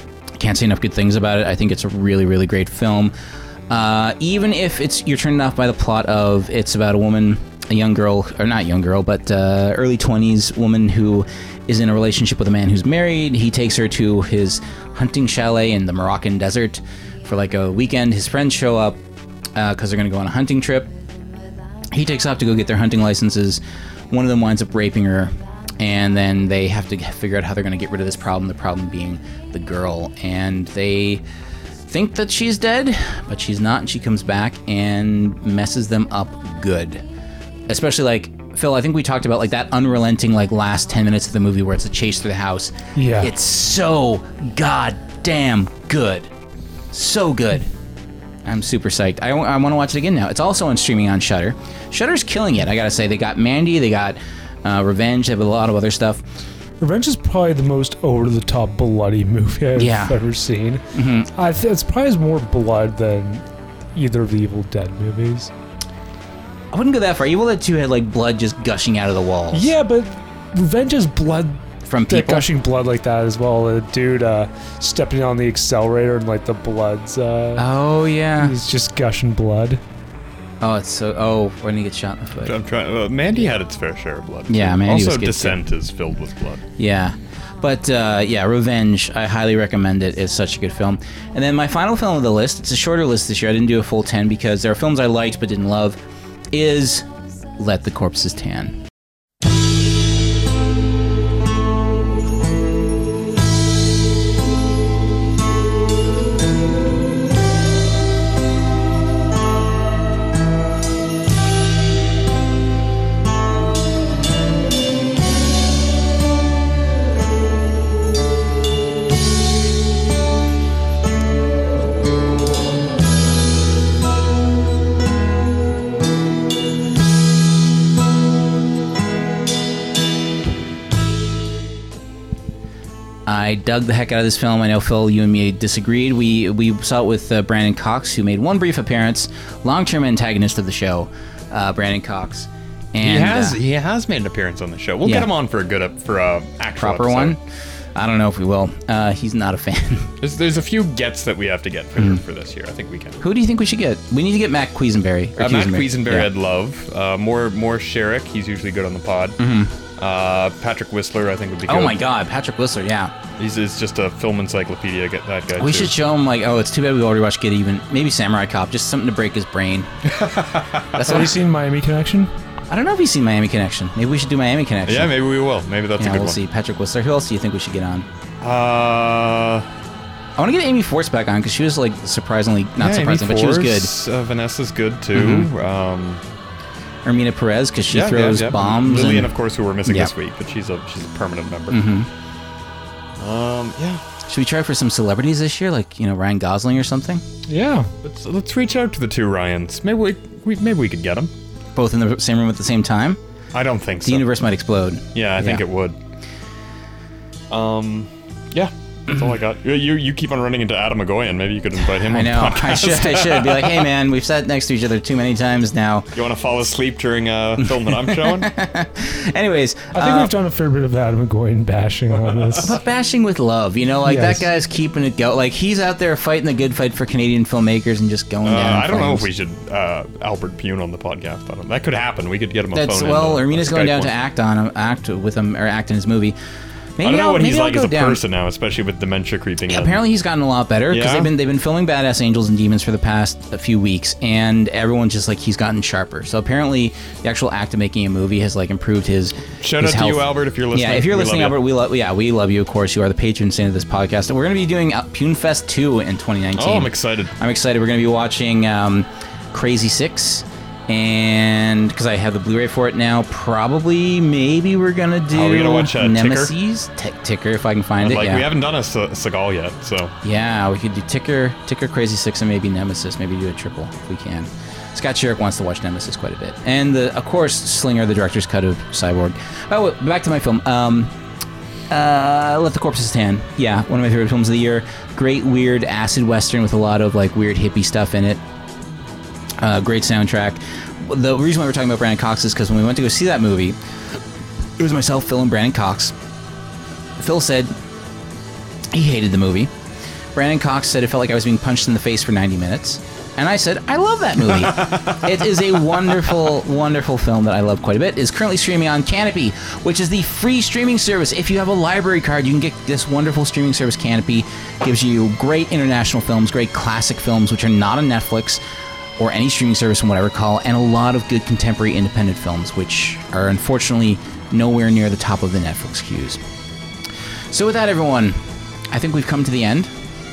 can't say enough good things about it. I think it's a really, really great film. Uh, even if it's you're turned off by the plot of it's about a woman, a young girl, or not young girl, but uh, early 20s woman who is in a relationship with a man who's married. He takes her to his hunting chalet in the Moroccan desert for like a weekend. His friends show up because they're going to go on a hunting trip. He takes off to go get their hunting licenses. One of them winds up raping her, and then they have to figure out how they're going to get rid of this problem. The problem being the girl, and they think that she's dead, but she's not, and she comes back and messes them up good. Especially like Phil, I think we talked about like that unrelenting like last 10 minutes of the movie where it's a chase through the house. Yeah. It's so goddamn good. So good. I'm super psyched. I, want to watch it again now. It's also on streaming on Shutter. Shutter's killing it. I gotta say, they got Mandy, they got uh, Revenge, they have a lot of other stuff. Revenge is probably the most over the top bloody movie I've Yeah. Mm-hmm. ever seen. I th- it's probably more blood than either of the Evil Dead movies. I wouldn't go that far. Evil Dead 2 had like blood just gushing out of the walls. Yeah, but Revenge is blood From that people? gushing blood like that as well. The dude uh, stepping on the accelerator and like the blood's. Uh, oh yeah, he's just gushing blood. Oh, it's so. Oh, when he gets shot in the foot. I'm trying. Uh, Mandy had its fair share of blood. Yeah, Mandy Also, was good, too. Descent is filled with blood. Yeah. But uh, yeah, Revenge, I highly recommend it. It's such a good film. And then my final film of the list, it's a shorter list this year. I didn't do a full 10 because there are films I liked but didn't love, is Let the Corpses Tan. I dug the heck out of this film. I know Phil, you and me disagreed. We we saw it with uh, Brandon Cox, who made one brief appearance, long-term antagonist of the show, uh, Brandon Cox. And he has uh, he has made an appearance on the show. We'll yeah. get him on for a good up for a actual proper episode. one. I don't know if we will. Uh, he's not a fan. There's, there's a few gets that we have to get for, Mm. for this year. I think we can. Who do you think we should get? We need to get Mac Quisenberry. or Uh, Matt Cuisenberry Yeah. I'd love. Uh, more more Sherrick. He's usually good on the pod. Mhm. Uh, Patrick Whistler, I think would be. Good. Oh my God, Patrick Whistler, yeah. He's, he's just a film encyclopedia. Get that guy. We too. should show him like, oh, it's too bad we already watched Get Even. Maybe Samurai Cop, just something to break his brain. That's Have what you seen Miami Connection? I don't know if he's seen Miami Connection. Maybe we should do Miami Connection. Yeah, maybe we will. Maybe that's yeah, a good we'll one. see. Patrick Whistler. Who else do you think we should get on? Uh, I want to get Amy Force back on because she was like surprisingly not yeah, surprising, Amy but she was good. Force, Uh, Vanessa's good too. Mhm. Um, Ermina Perez because she yeah, yeah, throws yeah. bombs. Lillian, and, of course, who we're missing Yeah. this week, but she's a she's a permanent member. Mhm. Um, yeah. Should we try for some celebrities this year, like you know Ryan Gosling or something? Yeah. Let's let's reach out to the two Ryans. Maybe we, we maybe we could get them. Both in the same room at the same time. I don't think the so. universe might explode. Yeah, I think it would. Um, yeah, that's all I got. You, you you keep on running into Adam Agoyan. Maybe you could invite him. I on the know. I podcast. should. I should be like, hey man, we've sat next to each other too many times now. you want to fall asleep during a film that I'm showing? Anyways, uh, I think we've done a fair bit of Adam McGoyan bashing on this. But bashing with love, you know, like Yes. that guy's keeping it go. Like he's out there fighting the good fight for Canadian filmmakers and just going Uh, down. in I don't know if flames. we should uh, Albert Pune on the podcast. I don't, that could happen. We could get him a That's phone. well, in, uh, Armina's going Skype down to one. act on him, act with him or act in his movie. Maybe I don't know will what maybe he's I'll like go as a down. person now, especially with dementia creeping in. Apparently he's gotten a lot better because Yeah? they've been they've been filming Badass Angels and Demons for the past a few weeks, and everyone's just like he's gotten sharper. So apparently the actual act of making a movie has like improved his. Shout his out to you, health. Albert, if you're listening. Yeah, if you're We love listening, you. Albert, we love yeah we love you. Of course, you are the patron saint of this podcast, and we're going to be doing uh, Punefest two in 2019. Oh, I'm excited. I'm excited. We're going to be watching um, Crazy Six, and because I have the Blu-ray for it now, probably maybe we're going to do Are we gonna watch, uh, Ticker? Nemesis Tick- Ticker if I can find And, it. like yeah. we haven't done a Se- Seagal yet, so yeah, we could do Ticker, Ticker, Crazy Six, and maybe Nemesis. Maybe do a triple if we can. Scott Sherrick wants to watch Nemesis quite a bit, and the, of course Slinger, the director's cut of Cyborg. Oh, wait, back to my film. Um, uh, Let the Corpses Tan. Yeah, one of my favorite films of the year. Great, weird acid western with a lot of like weird hippie stuff in it. Uh, great soundtrack. The reason why we're talking about Brandon Cox is because when we went to go see that movie, it was myself, Phil, and Brandon Cox. Phil said he hated the movie. Brandon Cox said it felt like I was being punched in the face for 90 minutes. And I said, I love that movie. it is a wonderful, wonderful film that I love quite a bit. It's currently streaming on Canopy, which is the free streaming service. If you have a library card, you can get this wonderful streaming service, Canopy. gives you great international films, great classic films, which are not on Netflix or any streaming service from what I recall, and a lot of good contemporary independent films, which are unfortunately nowhere near the top of the Netflix queues. So, with that, everyone, I think we've come to the end.